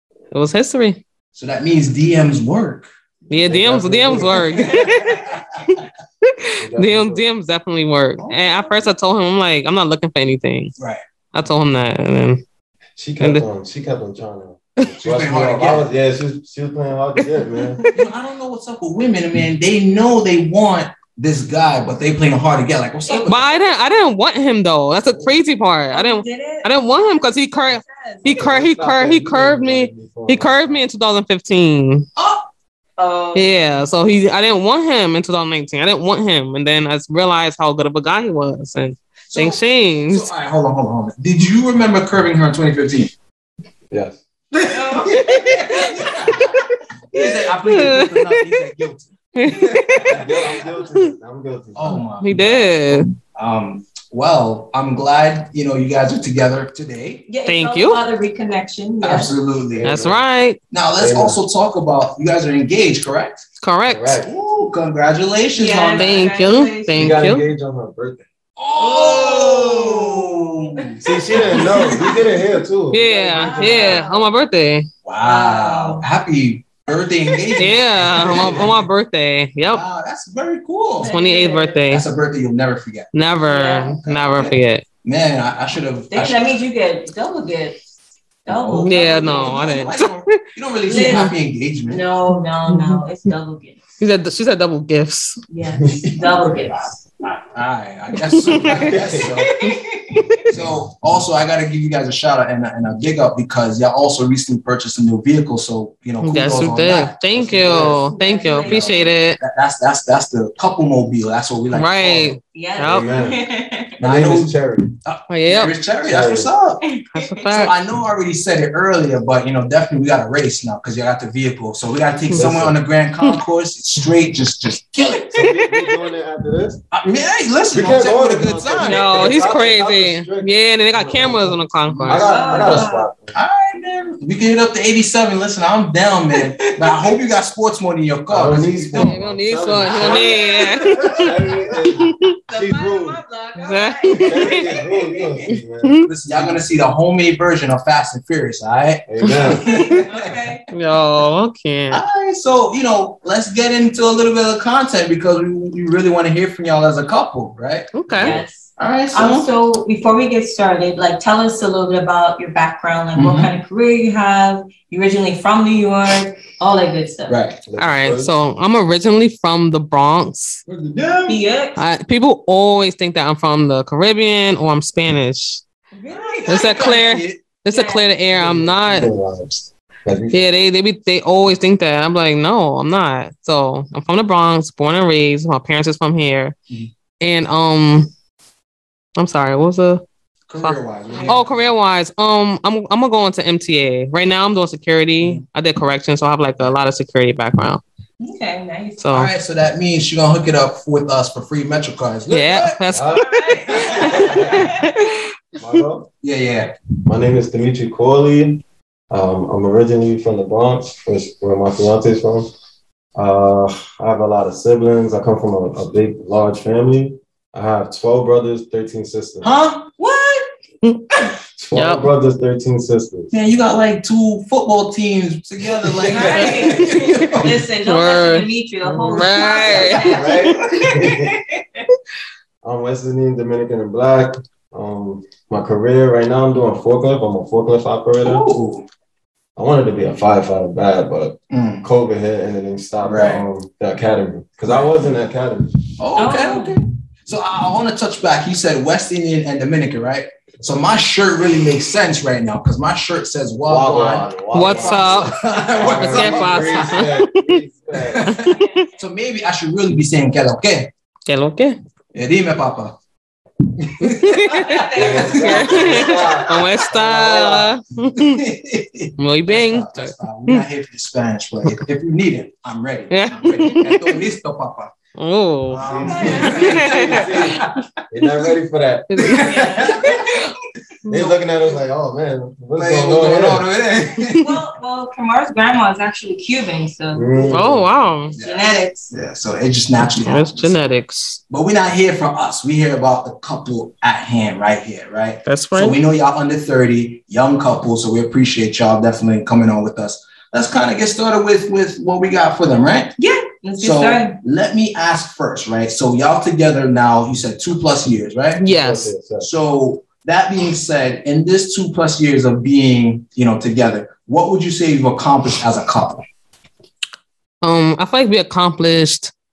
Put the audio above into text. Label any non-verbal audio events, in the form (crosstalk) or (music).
it was history. so that means DMs work. Yeah, DMs (laughs) DMs work. (laughs) DM, DMs definitely work. And at first I told him, I'm like, I'm not looking for anything. Right. I told him that. And then She kept And- on. She kept on trying to. She was playing hard to I get. was, yeah, she was, she was playing hard to get, man. You know, I don't know what's up with women, man. They know they want this guy, but they playing hard to get. Like, what's up? With but I didn't I didn't want him though. That's the crazy part. I didn't Did it? I didn't want him because he cur- he cur- he cur- he curved me he curved me in 2015. Oh. Yeah, so he I didn't want him in 2019. I didn't want him, and then I s- realized how good of a guy he was, and So- things changed. (laughs) so- all right, hold on, hold on, hold on. Did you remember curving her in 2015? Yes. He said, I played it good enough. He said, guilty. I'm (laughs) guilty. I'm guilty. Oh my. he did. Um, well, I'm glad you know you guys are together today. Yeah, it's Thank all you. About the reconnection. Yeah. Absolutely. That's right. Now let's Amen. also talk about you guys are engaged, correct? Correct. Correct. Ooh, congratulations Yeah. on that. Thank you. Congratulations. We Thank got you. engaged on her birthday. Oh. See, she didn't know. We did it here too. Yeah, Wow. yeah. On my birthday. (laughs) Wow. Happy birthday engagement. Yeah, on my, on my birthday. Yep. Wow, that's very cool. 28th birthday. That's a birthday you'll never forget. Never, Yeah. never forget. Man, I, I should have. Dang, that means you get double gifts. Double. Yeah, double no, I didn't. You don't really see happy engagement. gifts. No, no, no. It's double gifts. She said she said double gifts. (laughs) Yes, double gifts. All right, I guess so. I guess (laughs) so. So, also, I got to give you guys a shout out and a, and a big up because y'all also recently purchased a new vehicle. So, you know, kudos Yes, we on did. that. Thank Yes. you. Thank you. Appreciate it. That- that's that's that's the couple mobile. That's what we like. to call it. Right. Yes. (laughs) My name is Cherry. Yep. Here's Cherry. That's what's up. That's a So fact. I know I already said it earlier, but you know, definitely we got to race now because you got the vehicle. So we got to take Listen. someone on the Grand Concourse straight, just just kill it. So we, we doing it after this? I mean, hey, listen, We I'm can't saying go what a to good concert. time. No. No, They he's got- they got crazy. Yeah, restricted. and then they got cameras on the I concourse. got, I got a spot. (laughs) All right, man. We can hit up the 87. Listen, I'm down, man. But I hope you got sports money in your car. I don't 'cause need if you sports. don't, They don't need I'm one. He don't telling need. Saturday The She's fire on rude. my block. All right. Exactly. is- (laughs) Saturday is rude. We don't (laughs) see, man. Listen, y'all gonna see the homemade version of Fast and Furious, all right? (laughs) Amen. Okay. (laughs) Yo, okay. All right, so you know, let's get into a little bit of content because we, we really want to hear from y'all as a couple, right? Okay. Yes. All right, so Um, so before we get started, like tell us a little bit about your background, like Mhm. Mm-hmm. what kind of career you have. You originally from New York, all that good stuff. right. All right. So I'm originally from the Bronx. Yeah. I, people always think that I'm from the Caribbean or I'm Spanish. Is that clear? It's a Yeah. clear to air. I'm not. Like, we- Yeah, they they be, they always think that. I'm like, no, I'm not. So I'm from the Bronx, born and raised. My parents is from here, Mm-hmm. Mhm. and um, I'm sorry. What was the Career wise. oh career wise? Um, I'm I'm gonna go into MTA right now. I'm doing security. Mhm. I did corrections, so I have like a lot of security background. Okay, nice. So All right, so that means she's gonna hook it up with us for free Metro cards. Look yeah, at that. that's Uh, Margo, Yeah, yeah. My name is Dimitri Corley. Um, I'm originally from the Bronx, which where my fiance is from. Uh, I have a lot of siblings. I come from a, a big, large family. I have 12 brothers, 13 sisters. (laughs) Huh? What? 12 Yep. brothers, 13 sisters. Man, you got like two football teams together, (laughs) like Right. Listen, don't Word. let Dimitri the whole Right. Right? I'm West Indian, Dominican, and Black. Um, my career right now, I'm doing forklift. I'm a forklift operator. (laughs) Ooh. I wanted to be a firefighter bad, but Mm. COVID hit and it didn't stop Right. um, the academy because I was in the academy. Oh, okay, Oh. okay. So I, I want to touch back. You said West Indian and Dominican, right? So my shirt really makes sense right now because my shirt says Wagwan. What's uh, up? (laughs) What's Yeah, up? Wagwan. up? (laughs) so maybe I should really be saying que lo que. que lo que. Eh, Dime, (laughs) papa. Como está? Muy bien. That's fine. We're not here for the Spanish, but if, if you need it, I'm ready. I'm ready. Estoy listo, papa. (laughs) Oh. (laughs) Um, They're not ready for that. They're looking at us like, oh man, what's Like, going, what's going on on? over there? (laughs) well, well, Kamar's grandma is actually Cuban, so Mm. Oh wow. genetics. Yeah, so it just naturally That's happens. genetics. But we're not here for us. We hear about the couple at hand right here, right? That's So right. we know y'all under 30, young couple. So we appreciate y'all definitely coming on with us. Let's kind of get started with with what we got for them, right? Let's get So started. let me ask first, right? So y'all together now, you said two plus years, right? yes. So that being said, in this two plus years of being, you know, together, what would you say you've accomplished as a couple? Um, I feel like we accomplished